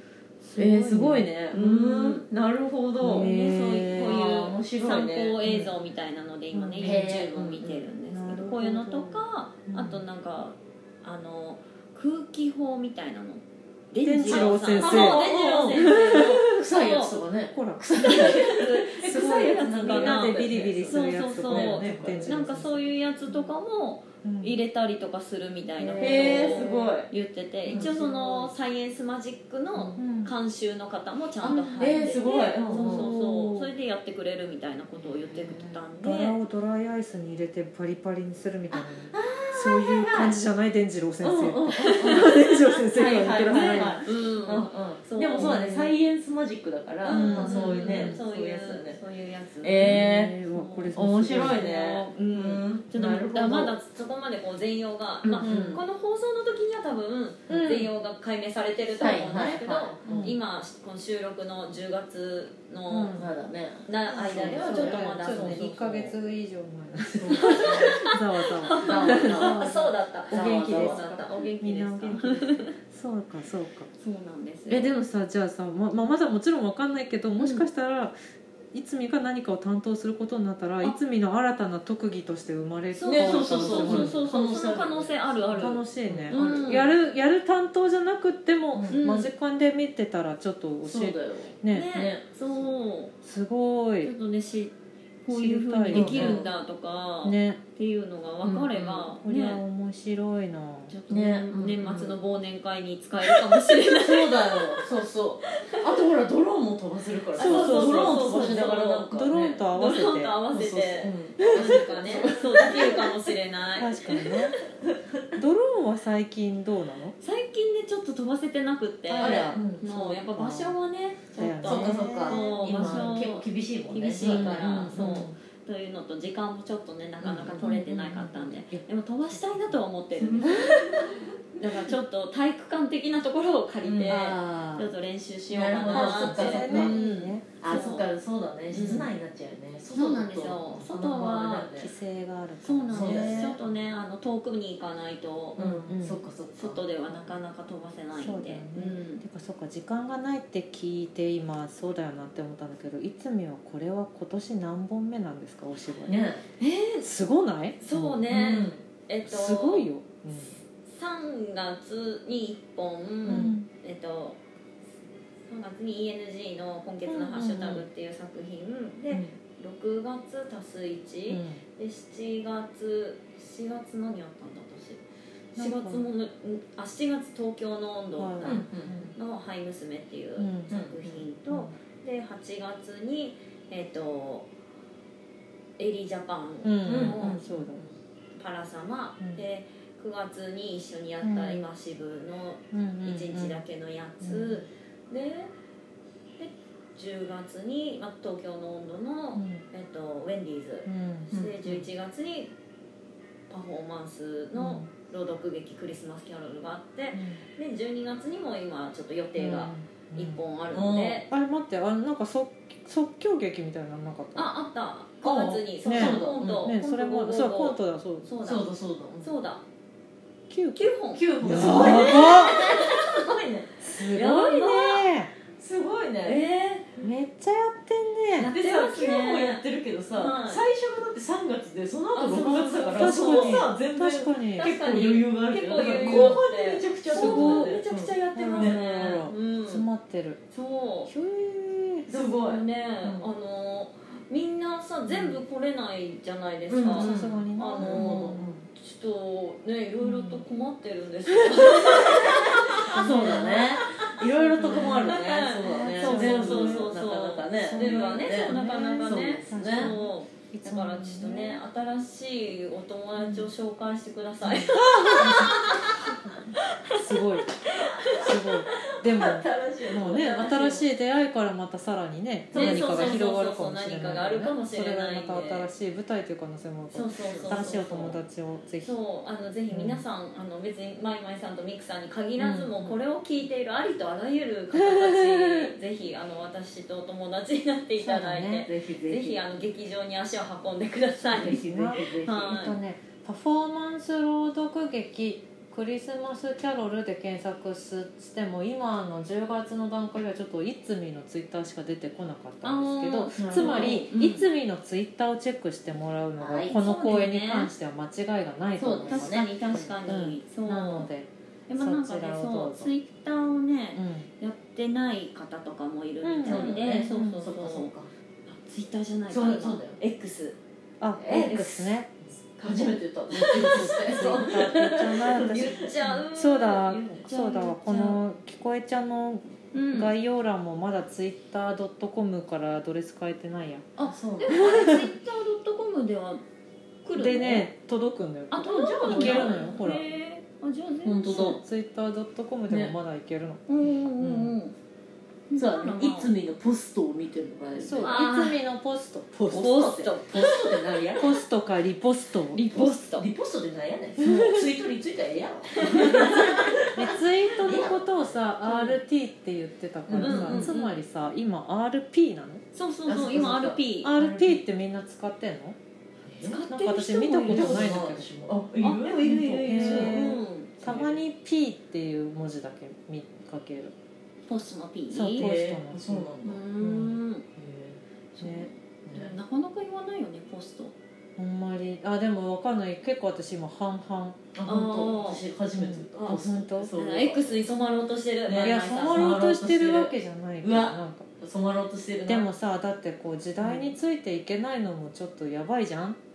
ごいねえーすごいねうんなるほど、ねね、そういうこうあー面いう白い参ね考映像みたいなので今ね、うん YouTube を見てるんですけど、うんこういうのとか、うんあとなんかあの空気砲みたいなの伝次郎先生あそう伝次郎臭先生のいやつとかねほらえす臭ごいいややつつななんんかかななビリビリするやつとかだよねそうそうそうなんかそういうやつとかもうん入れたりとかするみたいなことをへーすごい言ってて一応そのサイエンスマジックのうん監修の方もちゃんと入ってて、えーすごいそうそうそうおーそれでやってくれるみたいなことを言ってたんで、柄をドライアイスに入れてパリパリにするみたいなそういう感じじゃない伝次郎先うんうん生うん 伝次郎先生から抜け出せないいははいうんうそん、うでもそうだねサイエンスマジックだから、うんまあ、そういうね、んそそうういういやうつだねそういうやつええーうわこれーすご面白いねうんちょっとなるほどまだそこまでこう全容が、まあうんこの放送の時には多分うん全容が解明されてると思うんですけど、はいはいはいうん今この収録の10月うのんまだねな間ではちょっとまだそうすでに1ヶ月以上そう前ざわざわざわざあわそうだったお元気ですかそうだったお元気みんでなすおか元気ですそうかそうかそうなんですよえでもさじゃあさままあまだもちろんわかんないけどもしかしたら、いつみが何かを担当することになったらいつみの新たな特技として生まれるそうねそうそうそうそうそうそうその可能性あるある楽しいね、うんやるやる担当じゃなくっても、うん間近で見てたらちょっと教そうえてだよねねねそうすごちょいっとねしこう知いりうふたういにできるんだとか、ねっていうのが分かれば、これはね面白いな、ちょっとねねうん年末の忘年会に使えるかもし れないそうだよそうそうあとほらドローンも飛ばせるからそうそうそうドローン飛ばしながらなんか、ね、ドローンと合ドロわせてーンと合わせそうそうてそううんなんかねそうできるかもしれない確かにねドローンは最近どうなの最近ねちょっと飛ばせてなくってあら、うんもうやっぱ場所がねちょっだとよそっねかそっかそう今場所結構厳しいもんね厳しいから、うんうんうんそうというのと時間もちょっとねなかなか取れてなかったんで、うんうんでも飛ばしたいなとは思ってるんですだからちょっと体育館的なところを借りて、うんあちょっーと練習しようかなるなほっどそてっかそっかねあそそうっかそうだね室内になっちゃうよね、外そうなんですよだと外はあれだよ規ね制があるからそうなんです、ねちょっとねあの遠くに行かないと、うん、うんそっかそっか外ではなかなか飛ばせないそんうだでよね、てかそっか時間がないって聞いて今そうだよなって思ったんだけどいつみはこれは今年何本目なんですかお芝居、ねえすごないー、そうね、えっとすごいよ、 3月に1うん本、うんえっと3月に ENG の「今月のハッシュタグ」っていう作品、うんで6月足す1、で7月7月何やったんだ私なん4か月ものんあ7月東京の温度はいうんうんの「ハイ娘」っていううんうん作品と、で8月にえっ、とエリージャパン、うんうんうんそうだパラ様、うんで9月に一緒にやったうん今渋の1 1日だけのやつ、でで10月に、まあ、東京の温度の、えっと、ウェンディーズう、んそして11月にパフォーマンスの朗読劇「クリスマスキャロル」があってで12月にも今ちょっと予定が1本あるので、あれ待ってあのなんか即即興劇みたいなのなかったああった9月にそう、ねそうコント、ねコントそれも55そうコントだそうそうだそうだそうだそうだ9 9本九本やすごいねばすすごごいねいねすごいねえめっちゃやってんねやっでてさます九本やっねてるけどさ、はい最初がだって三月でその後あ六月だから確そかのにさ全然確かに確結構か余に裕があるけど結構余裕後半でめちゃくちゃそうそうだよめねちゃくちゃやってますねねうん詰まってるそうひょえすごいね、うんあのみんなさ全部来れないじゃないですか、うんうんさすがになあうんのうんうんちょっとねいろいろと困ってるんですよ、そうだね。いろいろと困るね。そうだ ね。そう全部そうそうそうなかなかね。全部はねねそうなかなかそうねですね。そうだからちょっとね新しいお友達を紹介してください、すごいすごいでももうね新しい出会いからまたさらにねね何かが広がるかもしれない、ね、そうそうそうそう何かがあるかもしれないんでそれがまた新しい舞台という可能性もあるからそうそうそうそう新しいお友達をぜひそうあのぜひ皆さん、あの別にまいまいさんとミクさんに限らず、うんもうこれを聞いているありとあらゆる 方たちぜひあの私とお友達になっていただいてそうだねぜひぜぜひひあの劇場に足を運んでください。ぜひぜひぜひはえっとねパフォーマンス朗読劇「クリスマスキャロル」で検索すしても今の10月の段階ではちょっと「いつみ」のツイッターしか出てこなかったんですけどすけどつまりう、んいつみのツイッターをチェックしてもらうのがあいこのそ公うだよね演に関しては間違いがないと思いま確す。かに確かに、そうなので、でもなんかねそちらをどそううぞツイッターをねうん、やってない方とかもいるうんみたいで、そうそうそそうっかそうかあツイッターじゃないそうそうだよ X あ、え X ね。初めて言ったの Twitter って言っちゃうな私言っちゃうそうだ言っちゃそうだわこの「聞こえちゃん」のうん概要欄もまだツイッター .com からアドレス変えてないや、あそうでもあれツイッター .com では来るのでね届くんだよあ届くのいけるのよほらへーあじゃあね本当だツイッター .com でもまだいけるの、うんうんうんうんそうだねんいつみのポストを見てもらえるそういあーつみのポストポポストってポストって何やポストかリポストをリリポストリポストでなんやねんツイートリツイートはええやろツイートのことをさ RT って言ってたからさ、うんうんうんつまりさ今 RP なの、そうそうあそうそかう今そうか RP RP ってみんな使ってんの使なっんてかる私人も見いたることないんだあけどいるあでもいるいるいるそううんたまに P っていう文字だけ見かけるポストの P そうポストへのえそうなんだうーんへねえねなかなか言わないよねポストあんまりあでもわかんない結構私今半々あ本当あー私初めてあポスト本当そうあ X に染まろうとしてるねいや前々染さんまろうとしてるわけじゃないけどうわなんか染まろうとしてるなでもさだってこう時代についていけないのもちょっとやばいじゃん